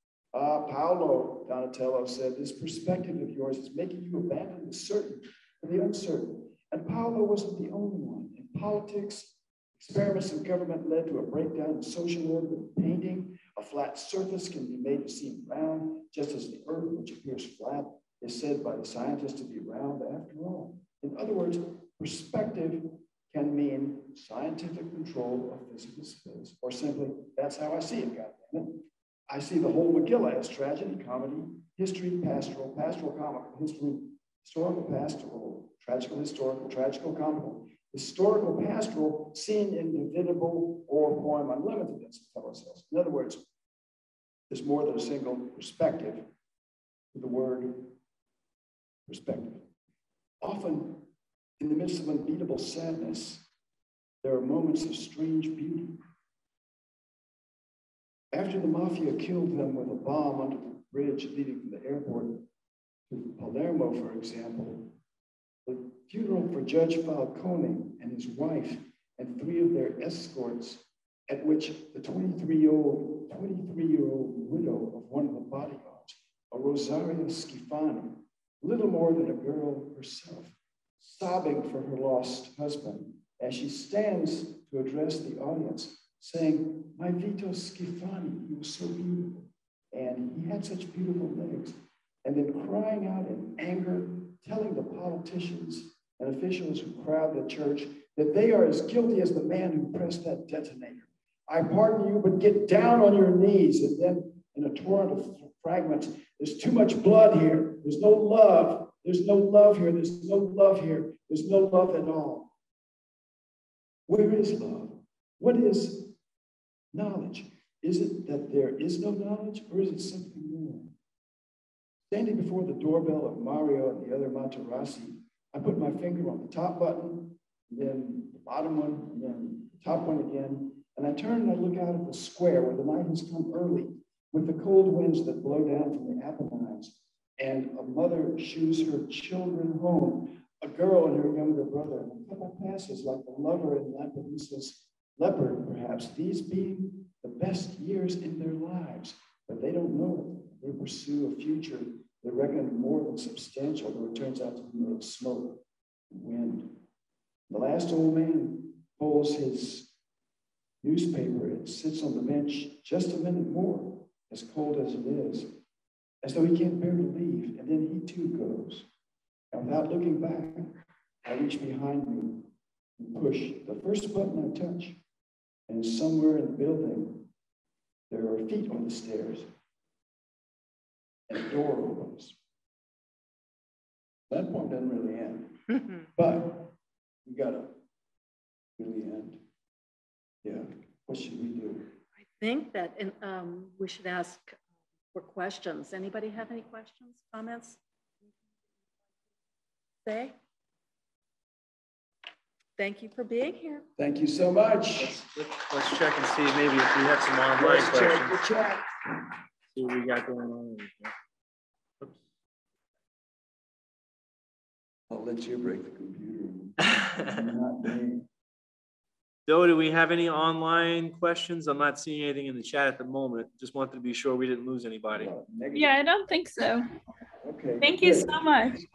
Uh, Paolo Donatello said, This perspective of yours is making you abandon the certain for the uncertain. And Paolo wasn't the only one. In politics, experiments in government led to a breakdown in social order with painting a flat surface can be made to seem round, just as the earth, which appears flat, is said by the scientists to be round after all. In other words, perspective can mean scientific control of physical space, or simply, that's how I see it, goddammit. I see the whole Megillah as tragedy, comedy, history, pastoral, pastoral, comical, history, historical, pastoral, tragical, historical, tragical, comical, historical pastoral, scene indivisible, or poem unlimited, as fellow says. In other words, there's more than a single perspective to the word perspective. Often, in the midst of unbeatable sadness, there are moments of strange beauty. After the mafia killed them with a bomb under the bridge leading from the airport to Palermo, for example, the funeral for Judge Falcone and his wife and three of their escorts, at which the 23-year-old 23-year-old widow of one of the bodyguards, a Rosaria Schifani, little more than a girl herself, sobbing for her lost husband as she stands to address the audience, saying, My Vito Schifani, he was so beautiful, and he had such beautiful legs, and then crying out in anger telling the politicians and officials who crowd the church that they are as guilty as the man who pressed that detonator. I pardon you, but get down on your knees. And then, in a torrent of fragments, there's too much blood here. There's no love. There's no love here. There's no love here. There's no love at all. Where is love? What is knowledge? Is it that there is no knowledge or is it something more? Standing before the doorbell of Mario and the other Materassi, I put my finger on the top button, then the bottom one, and then the top one again. And I turn and I look out at the square where the night has come early with the cold winds that blow down from the Apennines. And a mother shoos her children home, a girl and her younger brother. A couple passes like the lover in Lampedusa's leopard, perhaps, these being the best years in their lives. But they don't know it. They pursue a future they reckon more than substantial, though it turns out to be of smoke and wind. The last old man pulls his newspaper and sits on the bench just a minute more, as cold as it is, as though he can't bear to leave. And then he too goes. And without looking back, I reach behind me and push the first button I touch. And somewhere in the building, there are feet on the stairs and a door opens. That point doesn't really end, but we gotta really end. Yeah, what should we do? I think that in, um, we should ask for questions. Anybody have any questions, comments? Say? Thank you for being here. Thank you so much. Let's, let's- let's check and see maybe if we have some online Let's check the chat. See what we got going on. Oops. I'll let you break the computer. Not me. Joe, do we have any online questions? I'm not seeing anything in the chat at the moment. Just wanted to be sure we didn't lose anybody. Negative. Yeah, I don't think so. Okay. Thank you so much.